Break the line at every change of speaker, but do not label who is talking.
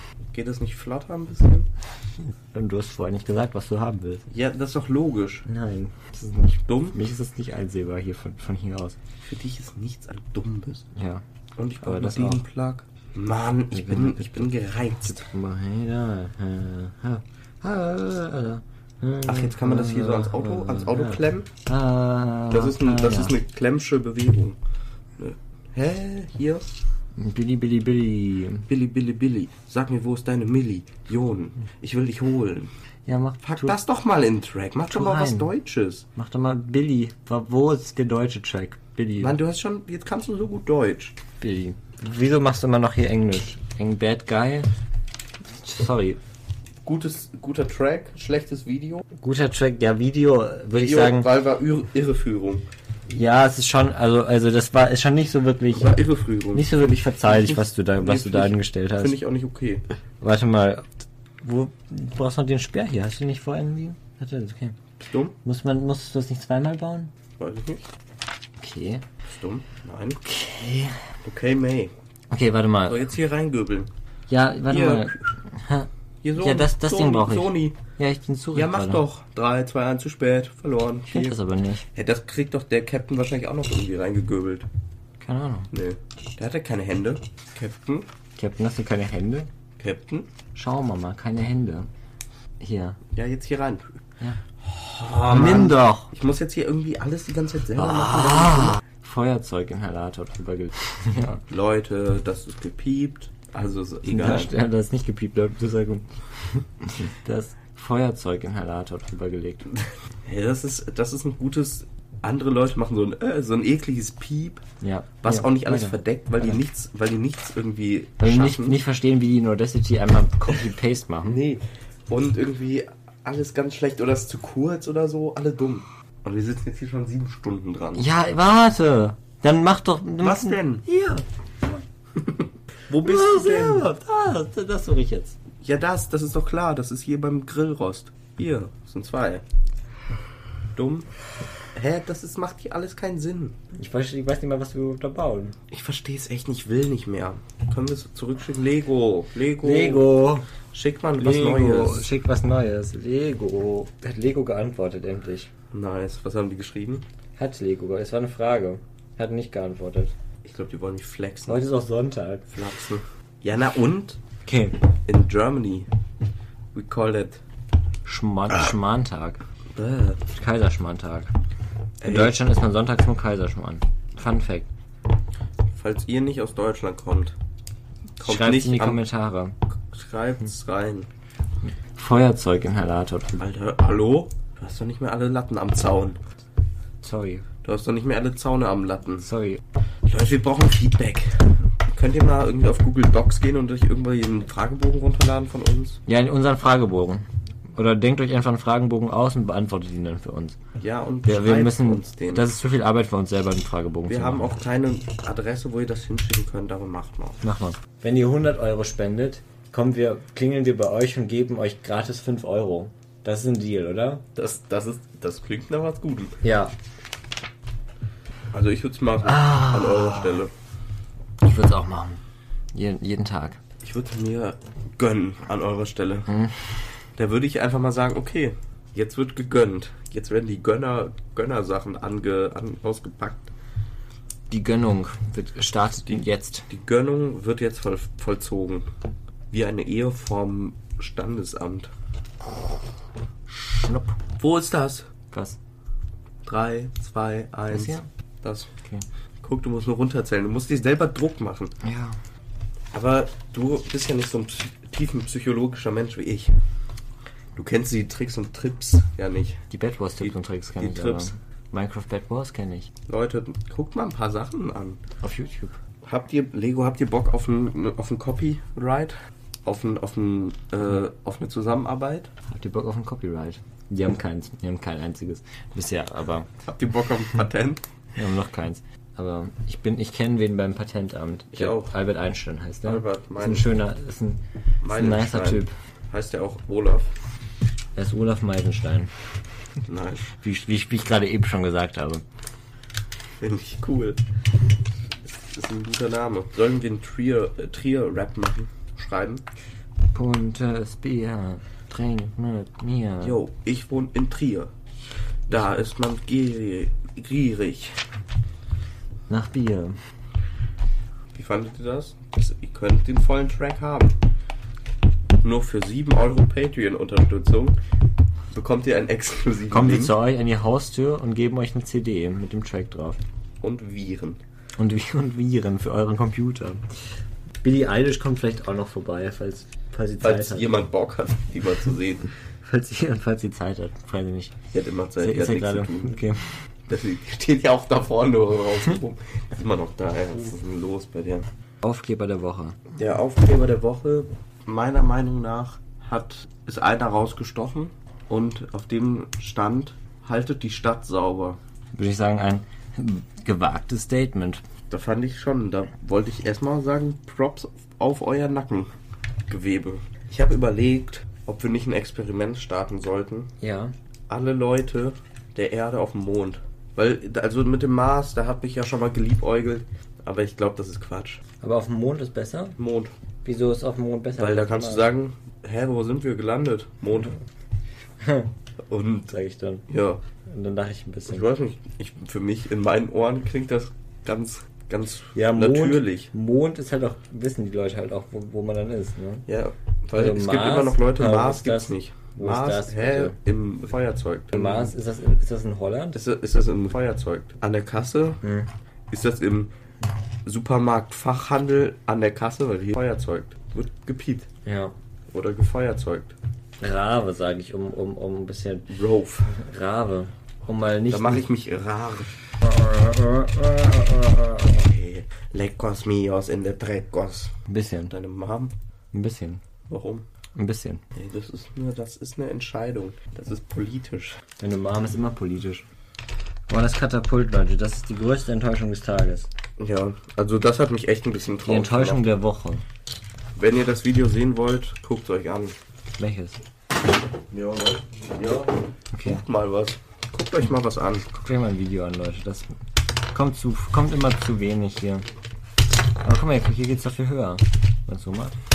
Geht das nicht flotter ein bisschen?
Und du hast vorher nicht gesagt, was du haben willst.
Ja, das ist doch logisch.
Nein, das ist nicht
Dumm?
Für mich ist es nicht einsehbar hier von, von hier aus.
Für dich ist nichts an dumm bist.
Ja.
Und ich brauche
das
diesen
auch.
Plug. Mann, ich bin, ich bin gereizt. Ach, jetzt kann man das hier so ans Auto, ans Auto klemmen? Das ist, ein, das ist eine klemmsche Bewegung. Hä? Hier?
Billy, Billy, Billy.
Billy, Billy, Billy. Sag mir, wo ist deine Million? Ich will dich holen.
Ja, mach
Pack das doch mal in den Track. Mach doch mal was
rein.
Deutsches.
Mach doch mal Billy. Wo- ist der deutsche Track? Billy.
Mann, du hast schon, jetzt kannst du so gut Deutsch.
Billy. Wieso machst du immer noch hier Englisch? Eng Bad Guy? Sorry.
Gutes, guter Track, schlechtes Video.
Guter Track, ja, Video, würde ich
Video,
sagen.
Weil war Ir Irreführung.
Ja, es ist schon, also, also das war, ist schon nicht so wirklich,
War Irreführung.
nicht so wirklich verzeihlich, was du da,
Nee,
was du da angestellt hast.
Finde ich auch nicht okay.
Warte mal, wo, du brauchst noch den Speer hier, hast du nicht vor irgendwie? Hat er das, okay.
Ist dumm?
Muss man, musst du das nicht zweimal bauen?
Weiß ich nicht.
Okay.
Ist dumm? Nein.
Okay.
Okay, May.
Okay, warte
So,
mal.
jetzt hier reingöbeln.
Ja, warte
Hier.
mal.
Hier so.
Ja, das- das Ding brauch ich.
Sony.
Ja, ich bin zu
Ja, mach doch. 3, 2, 1, zu spät. Verloren.
Ich das aber nicht.
Ja, das kriegt doch der Captain wahrscheinlich auch noch irgendwie reingegöbelt.
Keine Ahnung.
Nee. Der hat ja keine Hände. Captain.
Captain, hast du keine Hände?
Captain.
Schauen wir mal, keine Hände. Hier.
Ja, jetzt hier rein.
Ja.
Oh,
Nimm doch!
Ich muss jetzt hier irgendwie alles die ganze Zeit selber
Ah.
machen.
Feuerzeuginhalator drüber ge ja.
Leute, das ist gepiept. Also egal.
ja, das ist nicht gepiept, das ist ja gut. Das Feuerzeuginhalator drüber gelegt.
Hey, das ist, das ist ein gutes. Andere Leute machen so ein, äh, so ein ekliges Piep,
Ja.
was
ja,
auch nicht alles
weiter.
verdeckt, weil die nichts, weil die nichts irgendwie
Weil wir nicht, nicht verstehen, wie die in Audacity einmal Copy-Paste machen.
Nee. Und irgendwie alles ganz schlecht oder ist zu kurz oder so, alle dumm. Und wir sitzen jetzt hier schon sieben Stunden dran.
Ja, warte! Dann mach doch.
Was denn?
Hier!
Wo bist
Ah,
du denn?
selber. Da, das, das suche ich jetzt.
Ja, das, das ist doch klar. Das ist hier beim Grillrost. Hier, das sind zwei. Dumm. Hä, das ist, macht hier alles keinen Sinn.
Ich weiß, ich weiß nicht mal, was wir überhaupt da bauen.
Ich verstehe es echt nicht, will nicht mehr. Können wir es zurückschicken? Lego. Lego.
Lego.
Schick mal was
Lego.
Neues.
Schick was Neues. Lego. Hat Lego geantwortet, endlich.
Nice. Was haben die geschrieben?
Hat Lego. Es war eine Frage. Hat nicht geantwortet.
Ich glaube, die wollen mich flexen.
Heute ist auch Sonntag.
Flachsen. Ja, na und?
Okay.
In Germany. We call it.
Schman Schmantag.
Bäh.
Kaiserschmantag. In
Ey.
Deutschland ist man sonntags nur Kaiserschmarrn. Fun Fact.
Falls ihr nicht aus Deutschland kommt, kommt
Schreibt
nicht
in die
am-
Kommentare.
Schreibt's rein.
Feuerzeuginhalator.
Alter, hallo? Du hast doch nicht mehr alle Latten am Zaun.
Sorry.
Du hast doch nicht mehr alle Zaune am Latten.
Sorry.
Leute, wir brauchen Feedback. Könnt ihr mal irgendwie auf Google Docs gehen und euch irgendwie einen Fragebogen runterladen von uns?
Ja, in unseren Fragebogen. Oder denkt euch einfach einen Fragebogen aus und beantwortet ihn dann für uns.
Ja, und
Ja, wir
schreibt
müssen,
uns den.
das ist zu viel Arbeit für uns selber, den Fragebogen
wir
zu
haben
machen.
auch keine Adresse, wo ihr das hinschicken könnt, aber macht mal.
Mach mal. Wenn ihr 100 Euro spendet, kommen wir, klingeln wir bei euch und geben euch gratis 5 Euro. Das ist ein Deal, oder?
Das, das, ist, das klingt nach was Gutem.
Ja.
Also ich würde es machen,
Ah.
an eurer Stelle.
Ich würde es auch machen. Jeden, jeden Tag.
Ich würde mir gönnen, an eurer Stelle.
Hm.
Da würde ich einfach mal sagen, okay, jetzt wird gegönnt. Jetzt werden die Gönner, Gönnersachen ange, an, ausgepackt.
Die Gönnung wird startet jetzt.
Die Gönnung wird jetzt voll, vollzogen. Wie eine Ehe vom Standesamt.
Schnupp.
Wo ist das?
Was?
3, 2, 1. Das.
Okay.
Guck, du musst nur runterzählen. Du musst dir selber Druck machen.
Ja.
Aber du bist ja nicht so ein tiefen psychologischer Mensch wie ich. Du kennst die Tricks und Trips ja nicht.
Die Bad Wars Tipps
Die-
und Tricks kenne
die
ich.
Trips.
Minecraft Bad Wars kenne ich.
Leute, guckt mal ein paar Sachen an.
Auf YouTube.
Habt ihr, Lego, habt ihr Bock auf ein, auf ein Copyright? Auf, ein, auf, ein, äh, auf eine Zusammenarbeit?
Habt ihr Bock auf ein Copyright? Die haben keins. Die haben kein einziges. Bisher, aber
Habt ihr Bock auf ein Patent?
wir haben noch keins. Aber ich bin, ich kenne wen beim Patentamt.
Ich
Der
auch.
Albert Einstein heißt der.
Albert,
ist ein
mein-
schöner, ist ein, ist ein nicer. Typ.
Heißt der auch Olaf?
Er ist Olaf Meidenstein.
Nein,
Wie, ich- wie, ich- ich gerade eben schon gesagt habe.
finde ich cool. Das ist ein guter Name. Sollen wir einen Trier, äh, Trier-Rap machen? Schreiben?
Buntes Bier, trink mit mir.
Jo, ich wohne in Trier. Da ist man gierig. Gierig.
Nach Bier.
Wie fandet ihr das? das? Ihr könnt den vollen Track haben. Nur für 7 Euro Patreon-Unterstützung bekommt ihr einen exklusiven
Kommen wir
Link
zu euch an die Haustür und geben euch eine CD mit dem Track drauf.
und Viren.
Und, und Viren für euren Computer. Billie Eilish kommt vielleicht auch noch vorbei, falls, falls sie Zeit
Falls
hat.
jemand Bock hat, die mal zu sehen.
Falls sie, falls sie Zeit hat, weiß ich nicht.
Die hat immer Zeit,
Ist
die
ja gerade.
zu tun.
Okay.
Das die steht ja auch da vorne raus. Ist immer noch da, ey. Was ist denn los bei dir?
Aufkleber der Woche.
Der Aufkleber der Woche, meiner Meinung nach, hat ist einer rausgestochen und auf dem stand, haltet die Stadt sauber.
Würde ich sagen, ein gewagtes Statement.
Da fand ich schon, da wollte ich erstmal sagen, Props auf euer Nackengewebe. Ich habe überlegt, ob wir nicht ein Experiment starten sollten.
Ja.
Alle Leute der Erde auf dem Mond. Weil, also mit dem Mars, da hat mich ja schon mal geliebäugelt. Aber ich glaube, das ist Quatsch.
Aber auf dem Mond ist besser?
Mond.
Wieso ist auf dem Mond besser?
Weil da kannst du sagen, hä, wo sind wir gelandet? Mond. Und
Sag ich dann.
ja,
Und dann dachte ich ein
ich
bisschen.
weiß nicht, ich, für mich in meinen Ohren klingt das ganz, ganz
Ja, Mond,
natürlich.
Mond ist halt auch, wissen die Leute halt auch, wo, wo man dann ist, ne?
Ja, weil
Also
es
Mars,
gibt immer noch Leute, Mars gibt's
das?
nicht.
Wo ist
Mars,
das,
hä, im Feuerzeug.
Mars, ist das, in, ist das in Holland?
Ist das, ist das im Feuerzeug? An der Kasse?
Hm.
Ist das im Supermarkt Fachhandel an der Kasse? Weil hier Feuerzeug wird gepiept
Ja.
oder gefeuerzeugt.
Rave, sage ich, um, um, um ein bisschen.
Rove.
Rave. Um mal nicht.
Da mache ich mich rar. Hey, Leckos mios in der Dreckos.
Ein bisschen.
Deine Mom?
Ein bisschen.
Warum?
Ein bisschen.
Hey, das ist nur, das ist eine Entscheidung. Das ist politisch.
Deine Mom ist immer politisch. Boah, das Katapult, Leute, das ist die größte Enttäuschung des Tages.
Ja, also das hat mich echt ein bisschen
Die
traurig
Enttäuschung
gemacht.
der Woche.
Wenn ihr das Video sehen wollt, guckt euch an.
Welches?
Ja, ja.
Okay.
Guckt mal was. Guckt euch mal was an.
Guckt euch mal ein Video an, Leute. Das kommt zu, kommt immer zu wenig hier. Aber guck mal, hier geht's dafür höher. Was so macht.